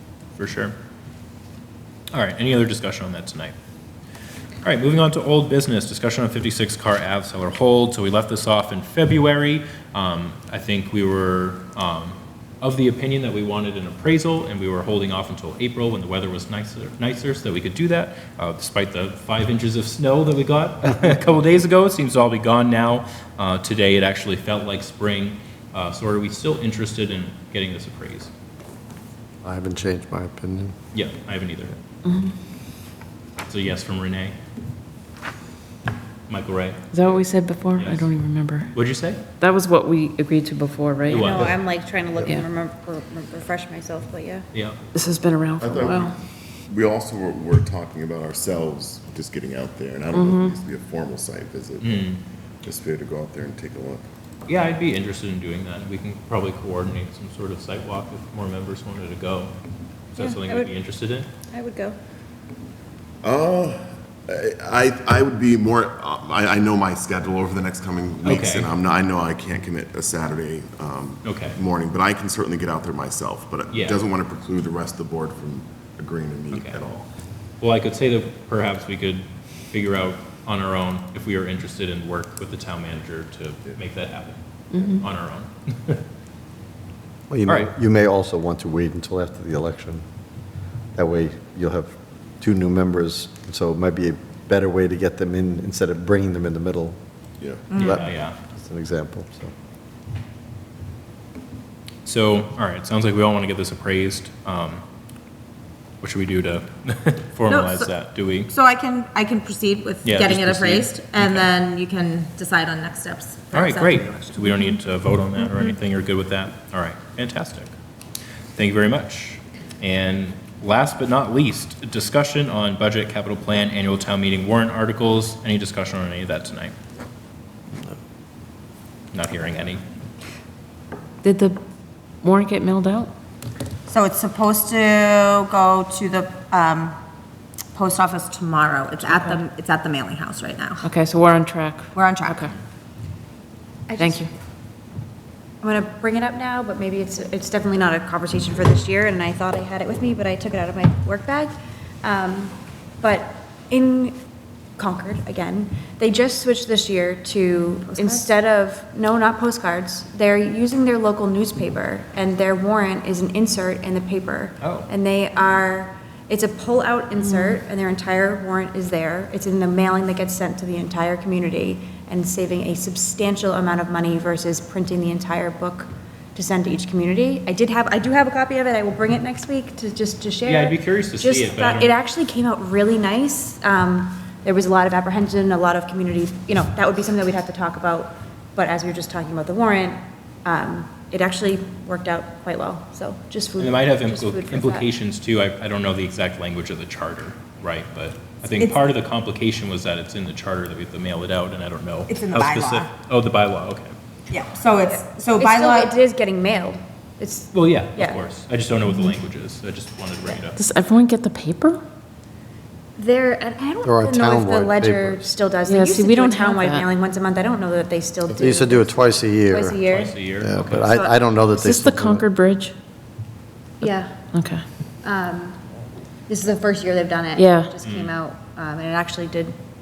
for sure. All right, any other discussion on that tonight? All right, moving on to old business, discussion on 56 Car Ave seller hold. So we left this off in February. Um, I think we were um, of the opinion that we wanted an appraisal, and we were holding off until April when the weather was nicer, nicer, so that we could do that, uh, despite the five inches of snow that we got a couple days ago. It seems to all be gone now. Uh, Today, it actually felt like spring. Uh, So are we still interested in getting this appraised? I haven't changed my opinion. Yeah, I haven't either. So yes from Renee. Michael Ray. Is that what we said before? I Yes. don't even remember. What'd you say? That was what we agreed to before, It right? was. No, I'm like trying to look and Yeah. remember, refresh myself, but yeah. Yeah. This has been around I for a while. thought we we also were, were talking about ourselves just getting out there, and I don't know if it needs to be a formal site visit. Hmm. but Just be able to go out there and take a look. Yeah, I'd be interested in doing that. We can probably coordinate some sort of site walk if more members wanted to go. Is that Yeah, something I you'd would- be interested in? I would go. Uh, I, I would be more, um, I, I know my schedule over the next coming weeks, Okay. and I'm not, I know I can't commit a Saturday um, Okay. morning, but I can certainly get out there myself, but Yeah. it doesn't want to preclude the rest of the board from agreeing to meet Okay. at all. Well, I could say that perhaps we could figure out on our own if we are interested and work with the town manager to make that happen Mm-hmm. on our own. Well, you All may, right. you may also want to wait until after the election. That way, you'll have two new members, so it might be a better way to get them in instead of bringing them in the middle. Yeah. Yeah, yeah. That's an example, so. So, all right, sounds like we all want to get this appraised. Um, What should we do to so- formalize that? Do we? So I can, I can proceed with Yeah, getting it just proceed. appraised, and Okay. then you can decide on next steps. All right, Next great. step. So we don't need to vote on that or anything, you're good with that? All right, fantastic. Thank you very much. And last but not least, discussion on budget, capital plan, annual town meeting warrant articles. Any discussion on any of that tonight? Not hearing any. Did the warrant get mailed out? So it's supposed to go to the um, post office tomorrow. It's at the, it's at the mailing house right now. Okay, so we're on track. We're on track. Okay, I thank just- you. I'm going to bring it up now, but maybe it's, it's definitely not a conversation for this year, and I thought I had it with me, but I took it out of my work bag. Um, But in Concord, again, they just switched this year to, instead of, no, not postcards, they're using their local newspaper, and their warrant is an insert in the paper. Oh. And they are, it's a pull-out insert, and their entire warrant is there. It's in the mailing that gets sent to the entire community and saving a substantial amount of money versus printing the entire book to send to each community. I did have, I do have a copy of it. I will bring it next week to, just to share. Yeah, I'd be curious to see Just it, but I thought- don't- It actually came out really nice. Um, There was a lot of apprehension, a lot of community, you know, that would be something that we'd have to talk about. But as we were just talking about the warrant, um, it actually worked out quite well. So just food. And it might have just food impl- for thought. implications too. I, I don't know the exact language of the charter, right? But I think It's- part of the complication was that it's in the charter that we have to mail it out and I don't know. It's in the how bylaw. specif- Oh, the bylaw, okay. Yeah, so it's, so It's by still, law, it is getting mailed. It's, Well, yeah, of Yeah. course. I just don't know what the language is. I just wanted to bring it up. Does everyone get the paper? there, and I There are don't know if the townwide ledger papers. still does. They Yeah, used see, to we do a don't have townwide that. mailing once a month. I don't know that they still do. They used to do it twice a year. Twice a year. Twice a year. Yeah, okay. but I, I don't know that Is they this still the do it. Concord Bridge? Yeah. Okay. Um, This is the first year they've done it. Yeah. It just came out, um, and it actually did,